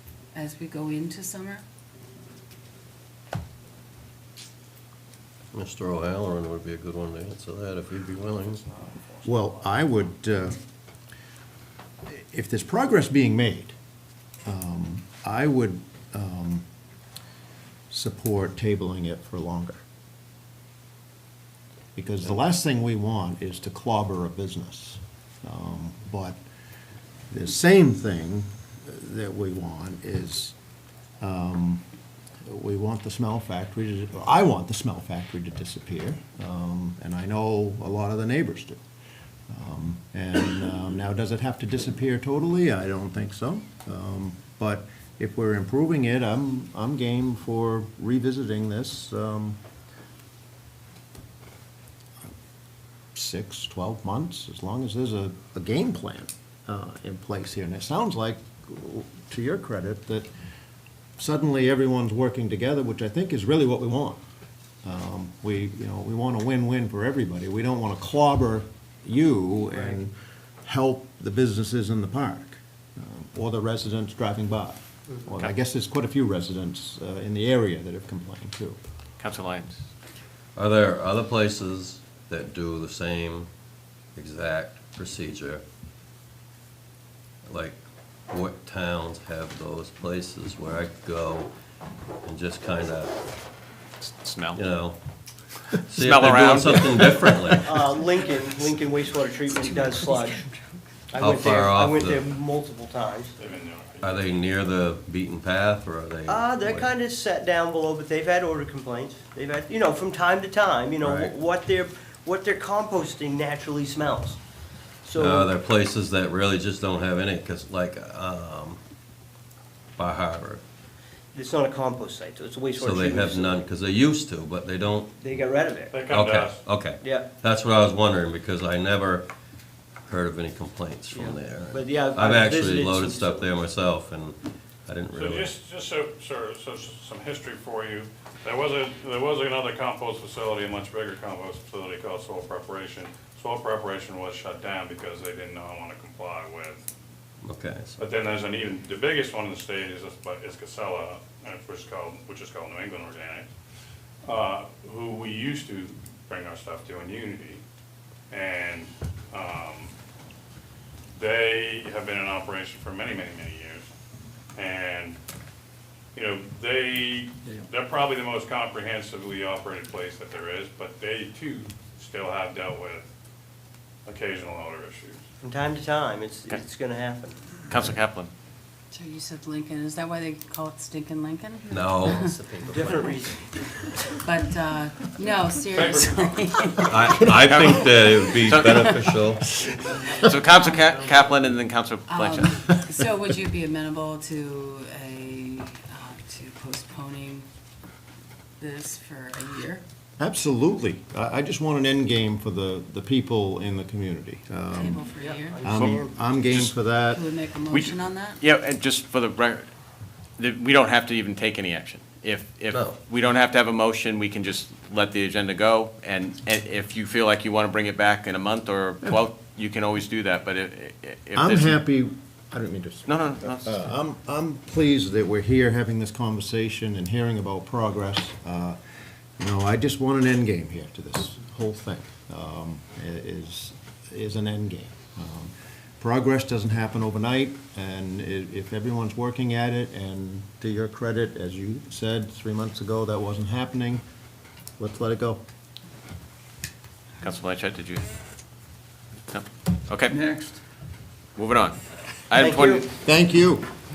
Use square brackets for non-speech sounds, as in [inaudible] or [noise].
as we go into summer? Mr. O'Halloran would be a good one to answer that, if he'd be willing. Well, I would, uh, if there's progress being made, um, I would um, support tabling it for longer. Because the last thing we want is to clobber a business. Um, But the same thing that we want is, um, we want the smell factory, to I want the smell factory to disappear, um, and I know a lot of the neighbors do. Um, And um, now, does it have to disappear totally? I don't think so. Um, But if we're improving it, I'm, I'm game for revisiting this um, six, 12 months, as long as there's a, a game plan uh, in place here. And it sounds like, to your credit, that suddenly everyone's working together, which I think is really what we want. Um, We, you know, we want a win-win for everybody. We don't want to clobber you and help the businesses in the park um, or the residents driving by. Well, I guess there's quite a few residents uh, in the area that have complained too. Counselor Lyons. Are there other places that do the same exact procedure? Like, what towns have those places where I could go and just kind of, S- Smell. you know, see if Smell they're doing around. something differently? Uh, Lincoln, Lincoln wastewater treatment does sludge. I How went there- far I off went the- there multiple times. Are they near the beaten path, or are they? Uh, they're kind of set down below, but they've had odor complaints. They've had, you know, from time to time, you know, Right. wh- what their, what their composting naturally smells. No, So, there are places that really just don't have any, because like, um, Bar Harbor, it's not a compost site, so it's a wastewater so treatment. they have facility. none, because they used to, but they don't, They got rid of it. They come to okay, us. okay. Yeah. That's what I was wondering, because I never heard of any complaints from Yeah. there. But yeah, I've- I've I've actually visited some- loaded stuff there myself, and I didn't So realize. just, just so, sir, so s- some history for you. There was a, there was another compost facility, a much bigger compost facility called Soil Preparation. Soil Preparation was shut down because they didn't know want to comply with. Okay, so, But then there's an even, the biggest one in the state is, this- but is Casella, uh, which is called, which is called New England Organic, uh, who we used to bring our stuff to in Unity. And, um, they have been in operation for many, many, many years. And, you know, they, they're probably the most comprehensively operated place that there is, but they too still have dealt with occasional odor issues. From time to time, it's, Okay. it's gonna happen. Counselor Kaplan. So you said Lincoln, is that why they call it stinking Lincoln? [laughs] no, Different reason. But, uh, no, seriously. I, I think that it would be beneficial. So Counselor Ka- Kaplan and then Counselor Blanchard. Um, So would you be amenable to a, uh, to postponing this for a year? Absolutely. I, I just want an end game for the, the people in the community. Um, Table for a year? I'm, I'm game for that. Can we make a motion on that? Yeah, and just for the record, the- we don't have to even take any action. If, if, No. we don't have to have a motion, we can just let the agenda go. And, and if you feel like you want to bring it back in a month or 12, you can always do that, but if. if I'm there's- happy, I don't mean to. No, no, no. it's- Uh, I'm, I'm pleased that we're here having this conversation and hearing about progress. Uh, You know, I just want an end game here to this whole thing, um, i- is, is an end game. Um, Progress doesn't happen overnight, and i- if everyone's working at it, and to your credit, as you said, three months ago, that wasn't happening, let's let it go. Counselor Blanchard, did you? No? Okay, Next. moving on. Item Thank you. 20 Thank you.